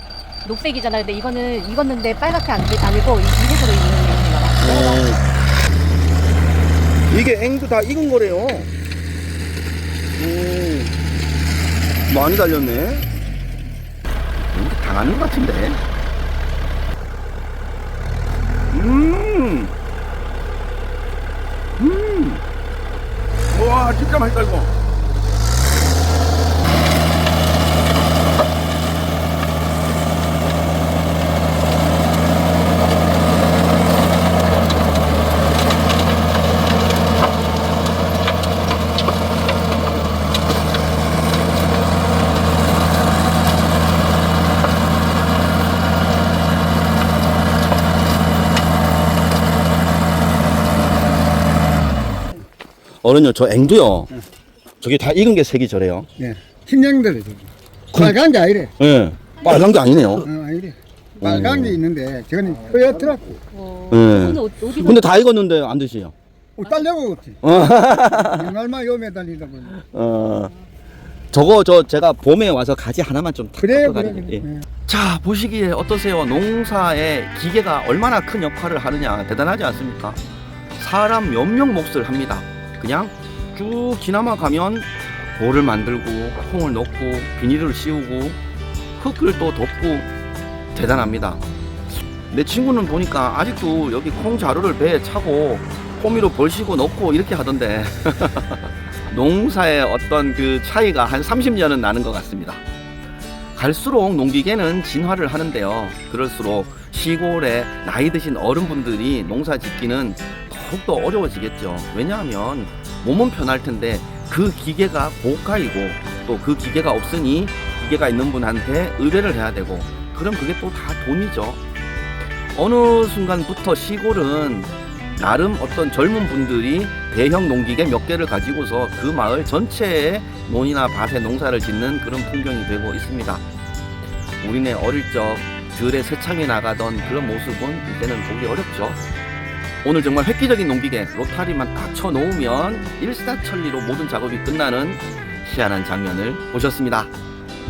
녹색이잖아. 근데 이거는 익었는데 빨갛게 안, 안 익고 이 색으로 익는 게 먹어봐. 오. 이게 앵두 다 익은 거래요. 오. 많이 달렸네. 왠지 당하는 것 같은데. 음. 음. 어른요, 저 앵두요. 저게 다 익은 게 색이 저래요. 예. 신장들이 저기. 빨간 게 아니래. 예. 빨간 게 아니네요. 어, 아니래. 빨간 게 있는데 저거는 허옇더라고. 어, 예. 어디 어디 근데 다 익었는데 안 드시요? 어, 딸려고 없지. 얼마 요 매달리다 보니. 어. 저거 저 제가 봄에 와서 가지 하나만 좀 그래, 깎아가지고, 그래. 예. 예. 자 보시기에 어떠세요? 농사에 기계가 얼마나 큰 역할을 하느냐 대단하지 않습니까? 사람 몇 명 몫을 합니다. 그냥 쭉 지나마 가면 볼을 만들고 콩을 넣고 비닐을 씌우고 흙을 또 덮고 대단합니다. 내 친구는 보니까 아직도 여기 콩 자루를 배에 차고 호미로 벌시고 넣고 이렇게 하던데 농사의 어떤 그 차이가 한 30년은 나는 것 같습니다. 갈수록 농기계는 진화를 하는데요. 그럴수록 시골에 나이 드신 어른분들이 농사 짓기는 더욱더 어려워지겠죠. 왜냐하면 몸은 편할 텐데 그 기계가 고가이고 또 그 기계가 없으니 기계가 있는 분한테 의뢰를 해야 되고 그럼 그게 또 다 돈이죠. 어느 순간부터 시골은 나름 어떤 젊은 분들이 대형 농기계 몇 개를 가지고서 그 마을 전체에 논이나 밭에 농사를 짓는 그런 풍경이 되고 있습니다. 우리네 어릴 적 들에 새창에 나가던 그런 모습은 이제는 보기 어렵죠. 오늘 정말 획기적인 농기계 로타리만 딱 쳐놓으면 일사천리로 모든 작업이 끝나는 희한한 장면을 보셨습니다.